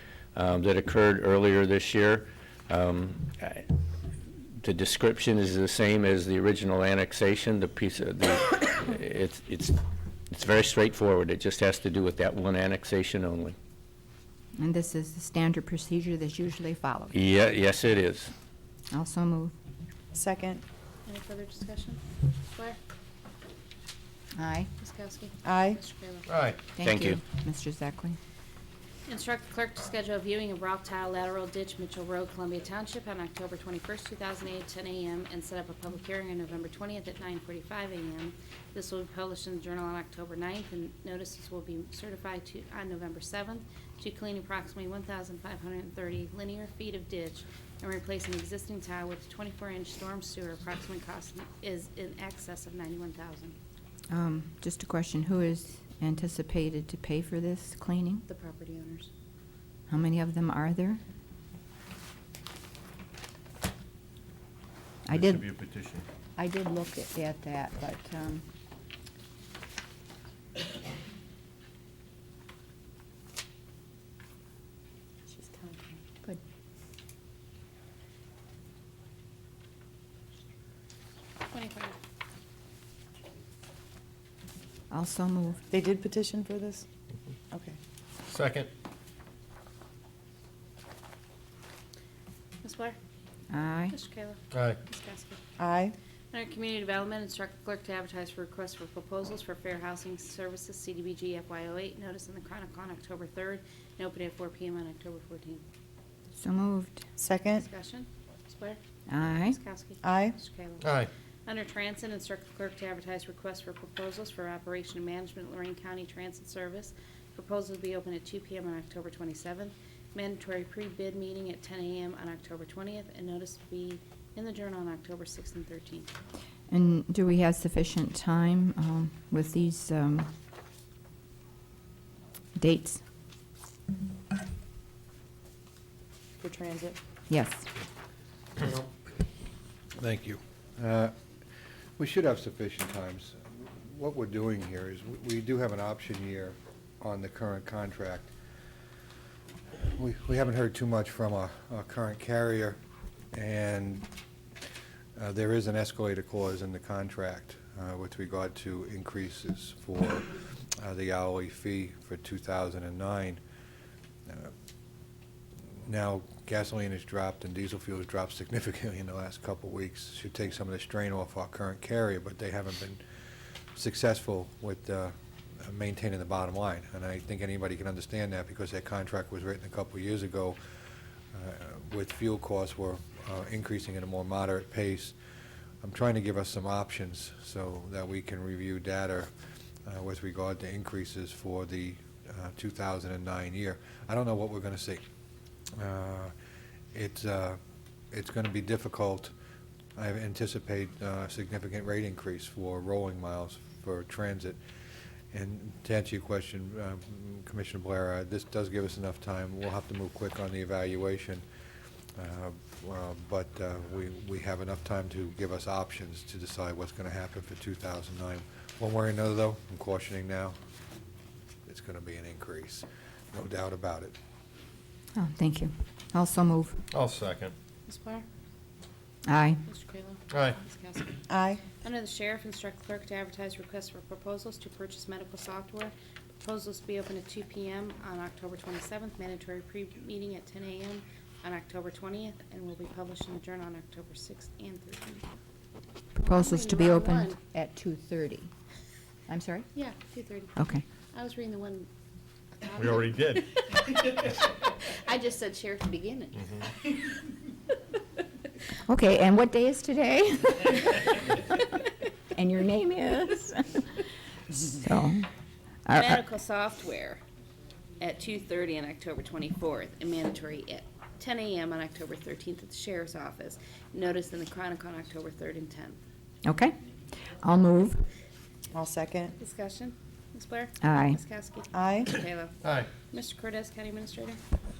um, that occurred earlier this year. Um, I- The description is the same as the original annexation, the piece of, the, it's, it's, it's very straightforward. It just has to do with that one annexation only. And this is the standard procedure that's usually followed. Yeah, yes, it is. Also move. Second. Any further discussion? Blair? Aye. Ms. Kowski? Aye. Mr. Kayla? Aye. Thank you. Mr. Zekley. Instruct the clerk to schedule a viewing of rock tile lateral ditch Mitchell Road, Columbia Township on October 21st, 2008, 10 a.m. and set up a public hearing on November 20th at 9:45 a.m. This will be published in the Journal on October 9th and notices will be certified to, on November 7th to clean approximately 1,530 linear feet of ditch and replace an existing tile with 24-inch storm sewer. Approximate cost is in excess of 91,000. Um, Just a question, who is anticipated to pay for this cleaning? The property owners. How many of them are there? I There should be a did, petition. I did look at- at that, but, um, She's counting. good. Twenty-five. Also move. They did petition for this? Okay. Second. Ms. Blair? Aye. Mr. Kayla? Aye. Ms. Kowski? Aye. Under Community Development, instruct the clerk to advertise for requests for proposals for Fair Housing Services CDBG FY08, notice in the Chronicle on October 3rd, and open at 4 PM on October 14th. So moved. Second. Discussion, Ms. Blair? Aye. Ms. Kowski? Aye. Mr. Kayla? Aye. Under Transit, instruct the clerk to advertise requests for proposals for operation and management of Lorraine County Transit Service. Proposals will be open at 2 PM on October 27th. Mandatory pre-bid meeting at 10 AM on October 20th, and notice to be in the Journal on October 6th and 13th. And do we have sufficient time um, with these um, dates? For transit. Yes. Thank you. Uh, We should have sufficient times. What we're doing here is, we- we do have an option year on the current contract. We we haven't heard too much from our our current carrier, and uh, there is an escalator clause in the contract uh, with regard to increases for uh, the hourly fee for 2009. Uh, now gasoline has dropped and diesel fuel has dropped significantly in the last couple of weeks. Should take some of the strain off our current carrier, but they haven't been successful with uh, maintaining the bottom line. And I think anybody can understand that because their contract was written a couple of years ago uh, with fuel costs were uh, increasing at a more moderate pace. I'm trying to give us some options so that we can review data uh, with regard to increases for the uh, 2009 year. I don't know what we're going to see. Uh, It's, uh, it's going to be difficult. I anticipate uh, significant rate increase for rolling miles for transit. And to answer your question, um, Commissioner Blair, uh, this does give us enough time. We'll have to move quick on the evaluation. uh, uh, But uh, we, we have enough time to give us options to decide what's going to happen for 2009. One way or another, though, I'm cautioning now, it's going to be an increase, no doubt about it. Oh, thank you. Also move. I'll second. Ms. Blair? Aye. Mr. Kayla? Aye. Ms. Kowski? Aye. Under the sheriff, instruct clerk to advertise requests for proposals to purchase medical software. Proposals to be open at 2 PM on October 27th, mandatory pre-meeting at 10 AM on October 20th, and will be published in the Journal on October 6th and 13th. Proposals to be Wrong opened one. at 2:30. I'm sorry? Yeah, 2:30. Okay. I was reading the one. We already did. I just said sheriff to begin it. Okay, and what day is today? And your name is? So, uh, are- are- medical software at 2:30 on October 24th and mandatory at 10 a.m. on October 13th at the sheriff's office. Notice in the Chronicle on October 3rd and 10th. okay, I'll move. I'll second. Discussion, Ms. Blair? Aye. Ms. Kowski? Aye. Mr. Kayla? Aye. Mr. Cortez, County Administrator?